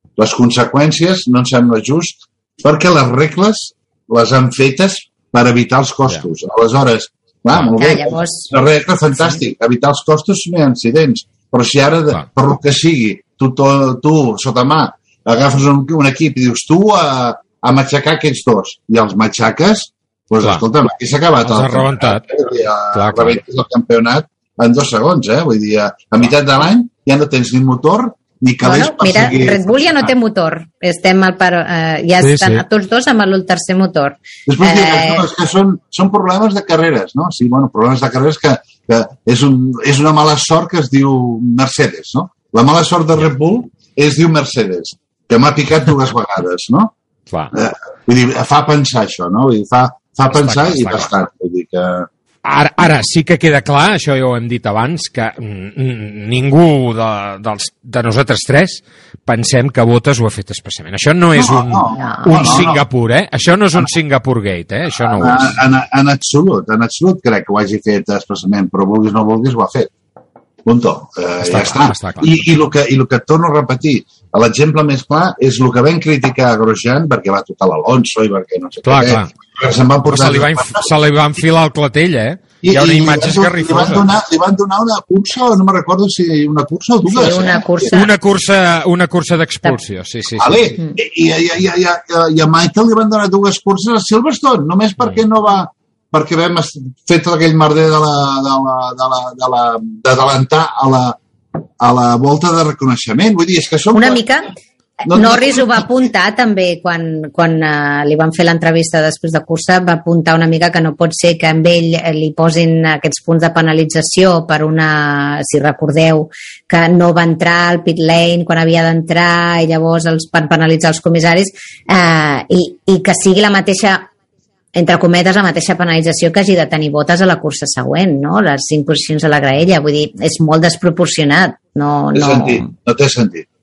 les conseqüències no em sembla just, perquè les regles les han fetes per evitar els costos. Aleshores, clar, molt Ja, bé, llavors... la regla, fantàstic, evitar els costos no hi ha accidents. Però si ara, de, per lo que sigui, tu, tu, tu sota mà, agafes un, un equip i dius tu a, a matxacar aquests dos, i els matxaques, doncs Clar. escolta'm, aquí s'ha acabat Els el has rebentat. campionat, eh? Clar, clar. rebentis el campionat en dos segons, eh? Vull dir, a, a meitat de l'any ja no tens ni motor ni calés Bueno, mira, seguir. Red Bull ja no té motor. Estem al par... eh, ja Sí, estan sí. tots dos amb el tercer motor. Després eh... No, és que són, són problemes de carreres, no? Sí, bueno, problemes de carreres que, que és, un, és una mala sort que es diu Mercedes, no? La mala sort de Red Bull es diu Mercedes, que m'ha picat dues vegades, no? Clar. Eh, vull dir, fa pensar això, no? Vull dir, fa, fa pensar clar, i bastant. Vull dir que... Ara, ara sí que queda clar, això ja ho hem dit abans, que ningú de, dels, de nosaltres tres pensem que Botes ho ha fet especialment. Això no és No, un, no, un no, no. Singapur, eh? Això no és un Singapur Gate, eh? Això no ho és. En, en, en absolut, en absolut crec que ho hagi fet expressament, però vulguis o no vulguis ho ha fet. Punto. Eh, Està ja clar, està. està clar. I, i, el que, I el que torno a repetir, l'exemple més clar és el que vam criticar a Grosjean perquè va tocar l'Alonso i perquè no sé Clar, què. clar. Se'n van portar... se li, va, inf- se li va enfilar el clatell, eh? I, Hi ha una i imatge van, li, van esgarrifosa. donar, li van donar una cursa, no me recordo si una cursa o dues. Sí, una eh? cursa. Una cursa, una cursa d'expulsió, sí, sí. sí. Vale. I, i, i, i, i, i, i a Michael li van donar dues curses a Silverstone, només perquè no va perquè vam fer tot aquell merder de la de la de la de la d'adelantar a la a la volta de reconeixement. Vull dir, és que som Una mica... No- Norris ho va apuntar també quan, quan uh, li van fer l'entrevista després de cursa, va apuntar una mica que no pot ser que amb ell eh, li posin aquests punts de penalització per una, si recordeu, que no va entrar al pit lane quan havia d'entrar i llavors els van penalitzar els comissaris eh, i, i que sigui la mateixa entre cometes, la mateixa penalització que hagi de tenir botes a la cursa següent, no? Les cinc posicions a la graella, vull dir, és molt desproporcionat. No, té no... sentit, no té sentit.